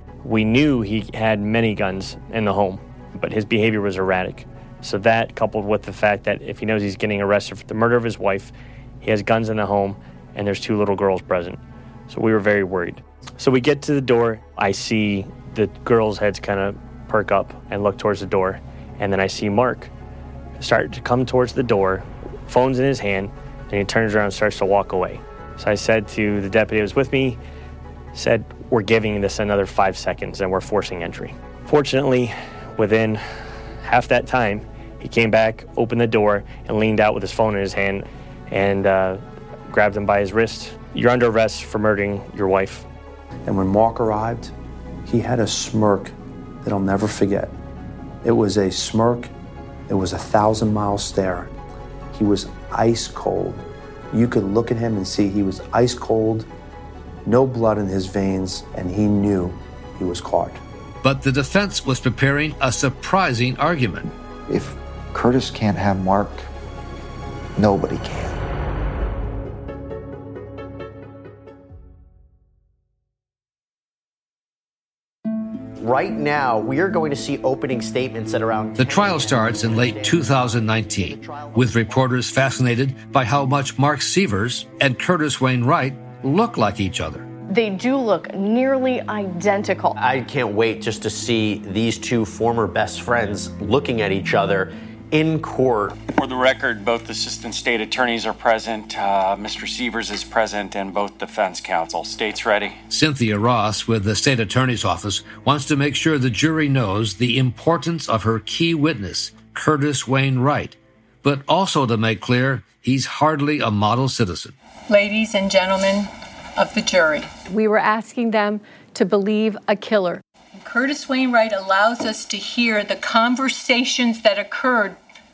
We knew he had many guns in the home but his behavior was erratic. So that, coupled with the fact that if he knows he's getting arrested for the murder of his wife, he has guns in the home, and there's two little girls present. So we were very worried. So we get to the door. I see the girls' heads kind of perk up and look towards the door, and then I see Mark start to come towards the door, phone's in his hand, and he turns around and starts to walk away. So I said to the deputy who was with me, said, we're giving this another five seconds and we're forcing entry. Fortunately, Within half that time, he came back, opened the door, and leaned out with his phone in his hand and uh, grabbed him by his wrist. You're under arrest for murdering your wife. And when Mark arrived, he had a smirk that I'll never forget. It was a smirk, it was a thousand mile stare. He was ice cold. You could look at him and see he was ice cold, no blood in his veins, and he knew he was caught. But the defense was preparing a surprising argument. If Curtis can't have Mark, nobody can. Right now, we are going to see opening statements at around. The trial starts in late 2019, with reporters fascinated by how much Mark Sievers and Curtis Wayne Wright look like each other. They do look nearly identical. I can't wait just to see these two former best friends looking at each other in court. For the record, both assistant state attorneys are present. Uh, Mr. Sievers is present, and both defense counsel. State's ready. Cynthia Ross with the state attorney's office wants to make sure the jury knows the importance of her key witness, Curtis Wayne Wright, but also to make clear he's hardly a model citizen. Ladies and gentlemen of the jury, we were asking them to believe a killer. Curtis Wayne Wright allows us to hear the conversations that occurred